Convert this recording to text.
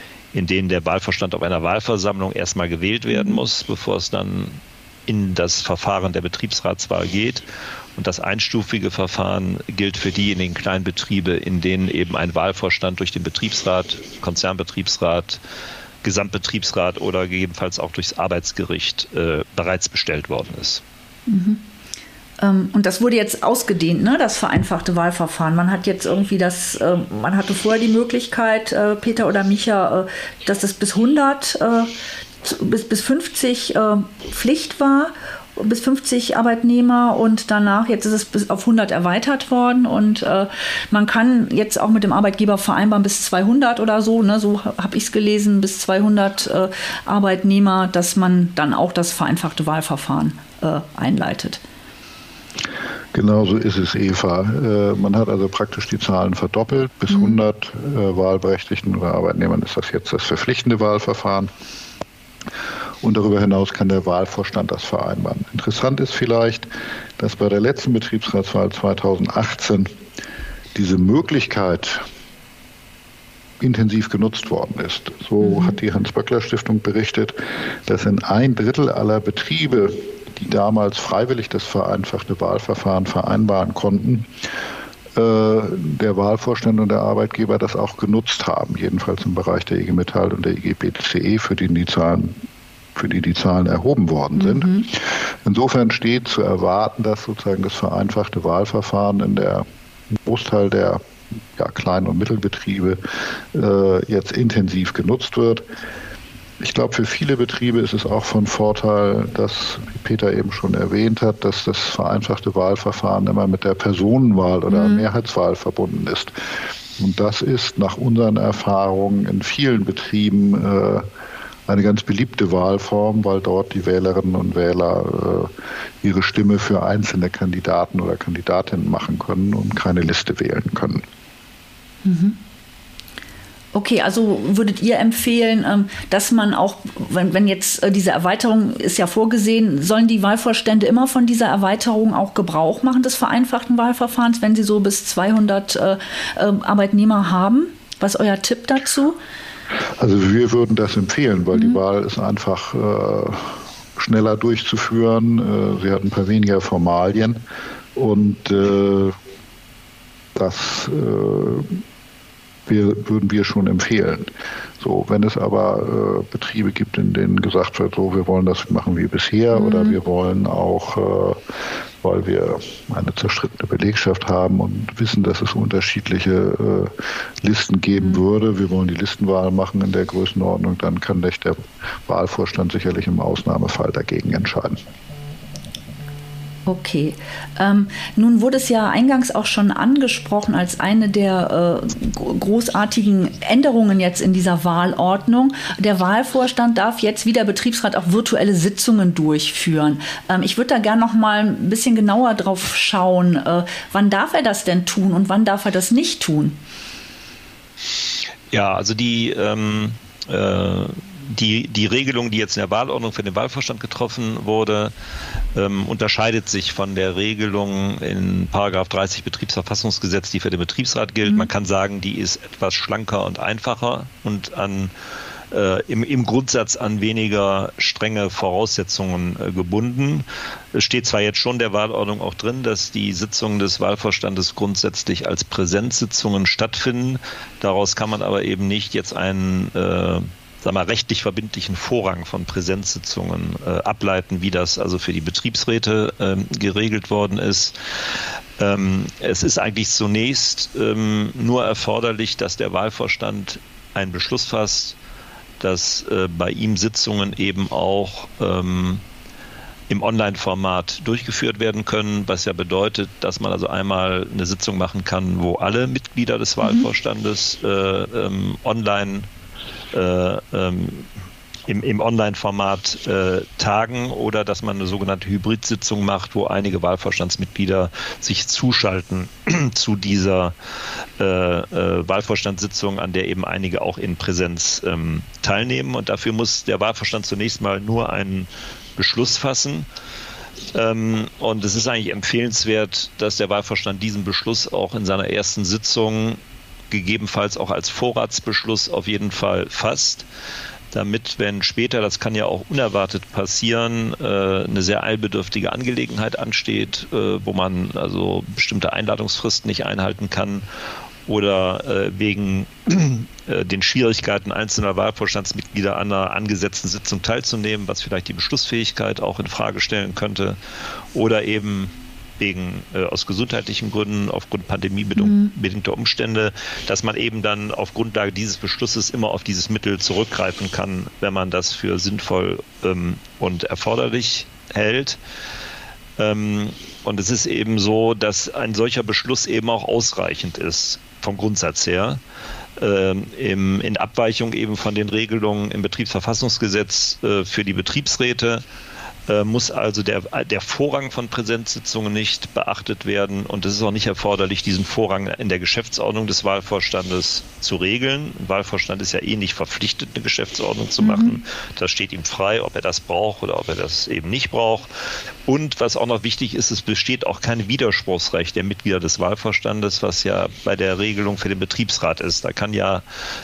in denen der Wahlverstand auf einer Wahlversammlung erstmal gewählt werden muss, bevor es dann in das Verfahren der Betriebsratswahl geht. Und das einstufige Verfahren gilt für diejenigen Kleinbetriebe, in denen eben ein Wahlvorstand durch den Betriebsrat, Konzernbetriebsrat, Gesamtbetriebsrat oder gegebenenfalls auch durchs Arbeitsgericht äh, bereits bestellt worden ist. Mhm. Ähm, und das wurde jetzt ausgedehnt, ne, das vereinfachte Wahlverfahren. Man hat jetzt irgendwie das, äh, man hatte vorher die Möglichkeit, äh, Peter oder Micha, äh, dass es bis 100, äh, bis, bis 50 äh, Pflicht war bis 50 Arbeitnehmer und danach, jetzt ist es bis auf 100 erweitert worden und äh, man kann jetzt auch mit dem Arbeitgeber vereinbaren bis 200 oder so, ne, so habe ich es gelesen, bis 200 äh, Arbeitnehmer, dass man dann auch das vereinfachte Wahlverfahren äh, einleitet. Genau so ist es, Eva. Äh, man hat also praktisch die Zahlen verdoppelt. Bis mhm. 100 äh, Wahlberechtigten oder Arbeitnehmern ist das jetzt das verpflichtende Wahlverfahren. Und darüber hinaus kann der Wahlvorstand das vereinbaren. Interessant ist vielleicht, dass bei der letzten Betriebsratswahl 2018 diese Möglichkeit intensiv genutzt worden ist. So mhm. hat die Hans-Böckler-Stiftung berichtet, dass in ein Drittel aller Betriebe, die damals freiwillig das vereinfachte Wahlverfahren vereinbaren konnten, der Wahlvorstand und der Arbeitgeber das auch genutzt haben, jedenfalls im Bereich der IG Metall und der IG BCE, für die die Zahlen für die die Zahlen erhoben worden sind. Mhm. Insofern steht zu erwarten, dass sozusagen das vereinfachte Wahlverfahren in der Großteil der ja, Klein- und Mittelbetriebe äh, jetzt intensiv genutzt wird. Ich glaube, für viele Betriebe ist es auch von Vorteil, dass, wie Peter eben schon erwähnt hat, dass das vereinfachte Wahlverfahren immer mit der Personenwahl oder mhm. Mehrheitswahl verbunden ist. Und das ist nach unseren Erfahrungen in vielen Betrieben äh, eine ganz beliebte Wahlform, weil dort die Wählerinnen und Wähler äh, ihre Stimme für einzelne Kandidaten oder Kandidatinnen machen können und keine Liste wählen können. Mhm. Okay, also würdet ihr empfehlen, ähm, dass man auch, wenn, wenn jetzt äh, diese Erweiterung ist ja vorgesehen, sollen die Wahlvorstände immer von dieser Erweiterung auch Gebrauch machen des vereinfachten Wahlverfahrens, wenn sie so bis 200 äh, äh, Arbeitnehmer haben? Was ist euer Tipp dazu? Also wir würden das empfehlen, weil mhm. die Wahl ist einfach äh, schneller durchzuführen. Äh, sie hat ein paar weniger Formalien und äh, das wir, würden wir schon empfehlen. So, wenn es aber äh, Betriebe gibt, in denen gesagt wird, so, wir wollen das machen wie bisher mhm. oder wir wollen auch, äh, weil wir eine zerstrittene Belegschaft haben und wissen, dass es unterschiedliche äh, Listen geben mhm. würde, wir wollen die Listenwahl machen in der Größenordnung, dann kann nicht der Wahlvorstand sicherlich im Ausnahmefall dagegen entscheiden. Okay. Ähm, nun wurde es ja eingangs auch schon angesprochen als eine der äh, großartigen Änderungen jetzt in dieser Wahlordnung. Der Wahlvorstand darf jetzt wie der Betriebsrat auch virtuelle Sitzungen durchführen. Ähm, ich würde da gerne noch mal ein bisschen genauer drauf schauen. Äh, wann darf er das denn tun und wann darf er das nicht tun? Ja, also die ähm, äh die, die Regelung, die jetzt in der Wahlordnung für den Wahlvorstand getroffen wurde, ähm, unterscheidet sich von der Regelung in Paragraph 30 Betriebsverfassungsgesetz, die für den Betriebsrat gilt. Mhm. Man kann sagen, die ist etwas schlanker und einfacher und an äh, im, im, Grundsatz an weniger strenge Voraussetzungen äh, gebunden. Es steht zwar jetzt schon der Wahlordnung auch drin, dass die Sitzungen des Wahlvorstandes grundsätzlich als Präsenzsitzungen stattfinden. Daraus kann man aber eben nicht jetzt einen äh, sag mal, rechtlich verbindlichen Vorrang von Präsenzsitzungen äh, ableiten, wie das also für die Betriebsräte ähm, geregelt worden ist. Ähm, es ist eigentlich zunächst ähm, nur erforderlich, dass der Wahlvorstand einen Beschluss fasst, dass äh, bei ihm Sitzungen eben auch ähm, im Online-Format durchgeführt werden können, was ja bedeutet, dass man also einmal eine Sitzung machen kann, wo alle Mitglieder des mhm. Wahlvorstandes äh, ähm, online äh, ähm, im, im Online-Format äh, tagen oder dass man eine sogenannte Hybrid-Sitzung macht, wo einige Wahlvorstandsmitglieder sich zuschalten zu dieser äh, äh, Wahlvorstandssitzung, an der eben einige auch in Präsenz ähm, teilnehmen. Und dafür muss der Wahlvorstand zunächst mal nur einen Beschluss fassen. Ähm, und es ist eigentlich empfehlenswert, dass der Wahlvorstand diesen Beschluss auch in seiner ersten Sitzung gegebenenfalls auch als Vorratsbeschluss auf jeden Fall fasst. damit, wenn später, das kann ja auch unerwartet passieren, äh, eine sehr eilbedürftige Angelegenheit ansteht, äh, wo man also bestimmte Einladungsfristen nicht einhalten kann oder äh, wegen den Schwierigkeiten einzelner Wahlvorstandsmitglieder an einer angesetzten Sitzung teilzunehmen, was vielleicht die Beschlussfähigkeit auch in Frage stellen könnte, oder eben wegen äh, aus gesundheitlichen Gründen, aufgrund pandemiebedingter mhm. Umstände, dass man eben dann auf Grundlage dieses Beschlusses immer auf dieses Mittel zurückgreifen kann, wenn man das für sinnvoll ähm, und erforderlich hält. Ähm, und es ist eben so, dass ein solcher Beschluss eben auch ausreichend ist vom Grundsatz her. Ähm, im, in Abweichung eben von den Regelungen im Betriebsverfassungsgesetz äh, für die Betriebsräte muss also der, der Vorrang von Präsenzsitzungen nicht beachtet werden und es ist auch nicht erforderlich, diesen Vorrang in der Geschäftsordnung des Wahlvorstandes zu regeln. Ein Wahlvorstand ist ja eh nicht verpflichtet, eine Geschäftsordnung zu machen. Mhm. Das steht ihm frei, ob er das braucht oder ob er das eben nicht braucht. Und was auch noch wichtig ist, es besteht auch kein Widerspruchsrecht der Mitglieder des Wahlvorstandes, was ja bei der Regelung für den Betriebsrat ist. Da kann ja